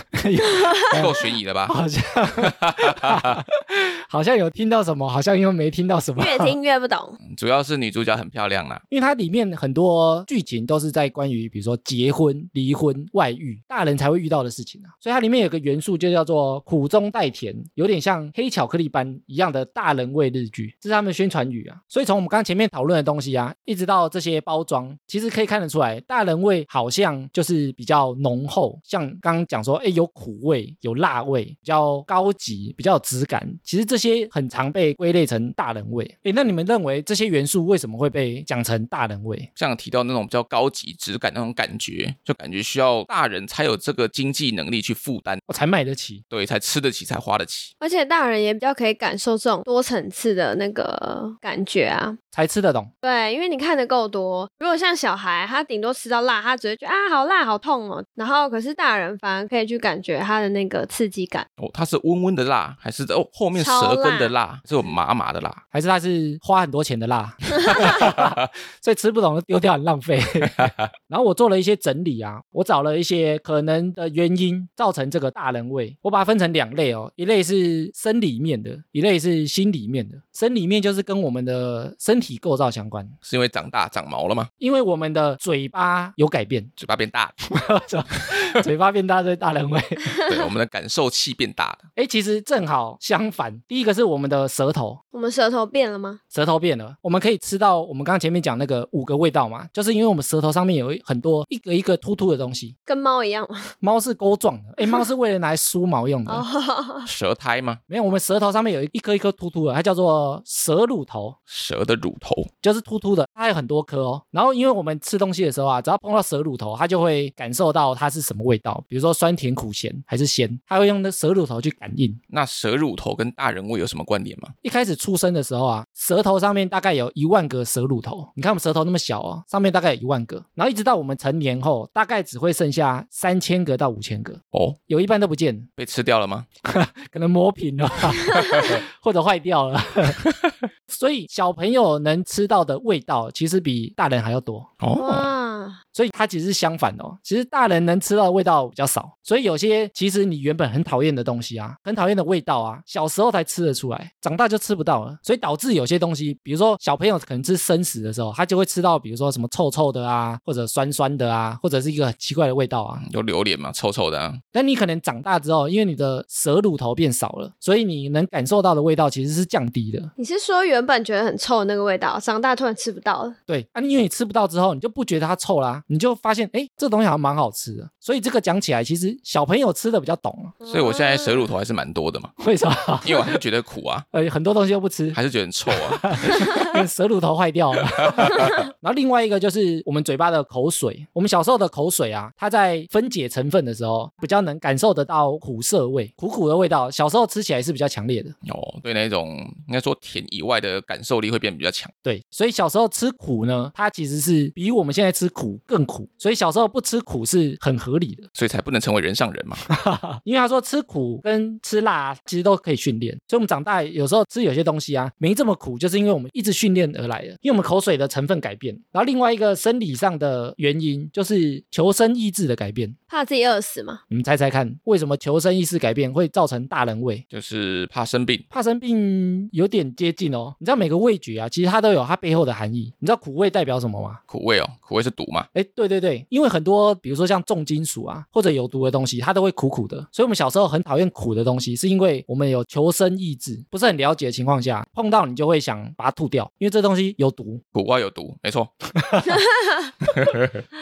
够悬疑了吧？好像 好像有听到什么，好像又没听到什么。 越听越不懂。主要是女主角很漂亮啦，因为它里面很多剧情都是在关于比如说结婚、离婚、外遇，大人才会遇到的事情啊，所以它里面有个元素就叫做苦中带甜，有点像黑巧克力般一样的大人味日剧，这是他们的宣传语啊。所以从我们刚刚前面讨论的东西啊，一直到这些包装，其实可以看得出来，大人味好像就是比较浓厚，像刚刚讲说，哎，有苦味、有辣味，比较高级、比较有质感，其实这些很常被归类成大人味。哎，那你们认为这些元素为什么会被讲成大人味？像提到那种比较高级质感那种感觉，就感觉需要大人才有这个经济能力去负担，我才买得起。对，才吃得起，才花得起。而且大人也比较可以感受这种多层次的那个感觉啊。才吃得懂，对，因为你看的够多。如果像小孩，他顶多吃到辣，他只会觉得啊好辣好痛哦。然后可是大人反而可以去感觉他的那个刺激感。哦，它是温温的辣，还是哦后面超舌根的辣辣，还是有麻麻的辣？还是它是花很多钱的辣， 所以吃不懂就丢掉很浪费。然后我做了一些整理啊，我找了一些可能的原因造成这个大人味，我把它分成两类哦，一类是生理面的，一类是心里面的。生理面就是跟我们的身体构造相关，是因为长大长毛了吗？因为我们的嘴巴有改变，嘴巴变大了， 嘴巴变大，所以大人味。 对，我们的感受器变大了。哎，其实正好相反，第一个是我们的舌头，我们舌头变了吗？舌头变了，我们可以吃到我们刚刚前面讲那个五个味道嘛，就是因为我们舌头上面有一很多一个一个突突的东西。跟猫一样吗？猫是钩状的，诶，猫是为了拿来梳毛用的。哦，舌苔吗？没有，我们舌头上面有一颗一颗突突的，它叫做舌乳头，蛇的乳头，就是突突的，它有很多颗哦。然后因为我们吃东西的时候啊，只要碰到舌乳头，它就会感受到它是什么味道，比如说酸甜苦咸还是咸，它会用那舌乳头去感应。那蛇乳头跟大人味有什么关联吗？一开始出生的时候啊，舌头上面大概有一万个舌乳头。你看我们舌头那么小哦，上面大概有一万个，然后一直到我们成年后，大概只会剩下三千个到五千个，哦，有一半都不见了，被吃掉了吗？可能磨平了 吧，或者坏掉了。 所以小朋友能吃到的味道，其实比大人还要多。 嗯哦，哇，所以它其实是相反的哦。其实大人能吃到的味道比较少，所以有些其实你原本很讨厌的东西啊，很讨厌的味道啊，小时候才吃得出来，长大就吃不到了。所以导致有些东西，比如说小朋友可能吃生食的时候，他就会吃到，比如说什么臭臭的啊，或者酸酸的啊，或者是一个很奇怪的味道啊。有榴莲嘛，臭臭的、啊。但你可能长大之后，因为你的舌乳头变少了，所以你能感受到的味道其实是降低的。你是说原本觉得很臭的那个味道，长大突然吃不到了？对啊，因为你吃不到之后，你就不觉得它臭啦，你就发现哎，诶这东西好像蛮好吃的。所以这个讲起来，其实小朋友吃的比较懂啊。所以我现在哦蛇乳头还是蛮多的嘛，为什么？ 因为我还是觉得苦啊，呃，很多东西都不吃，还是觉得很臭啊。因为舌乳头坏掉了。 然后另外一个就是我们嘴巴的口水，我们小时候的口水啊，它在分解成分的时候，比较能感受得到苦涩味、苦苦的味道。小时候吃起来是比较强烈的，哦，对那种应该说甜以外的感受力会变得比较强。对，所以小时候吃苦呢，它其实是比我们现在吃苦更苦，所以小时候不吃苦是很合理的。所以才不能成为人上人嘛。因为他说吃苦跟吃辣啊其实都可以训练，所以我们长大有时候吃有些东西啊没这么苦，就是因为我们一直训练而来的，因为我们口水的成分改变。然后另外一个生理上的原因就是求生意志的改变。怕自己饿死吗？你们猜猜看，为什么求生意识改变会造成大人味？就是怕生病，怕生病有点接近哦。你知道每个味觉啊，其实它都有它背后的含义。你知道苦味代表什么吗？苦味哦，苦味是毒嘛，哎，对对对，因为很多比如说像重金金属啊，或者有毒的东西，它都会苦苦的。所以我们小时候很讨厌苦的东西，是因为我们有求生意志，不是很了解的情况下，碰到你就会想把它吐掉，因为这东西有毒。苦瓜有毒，没错。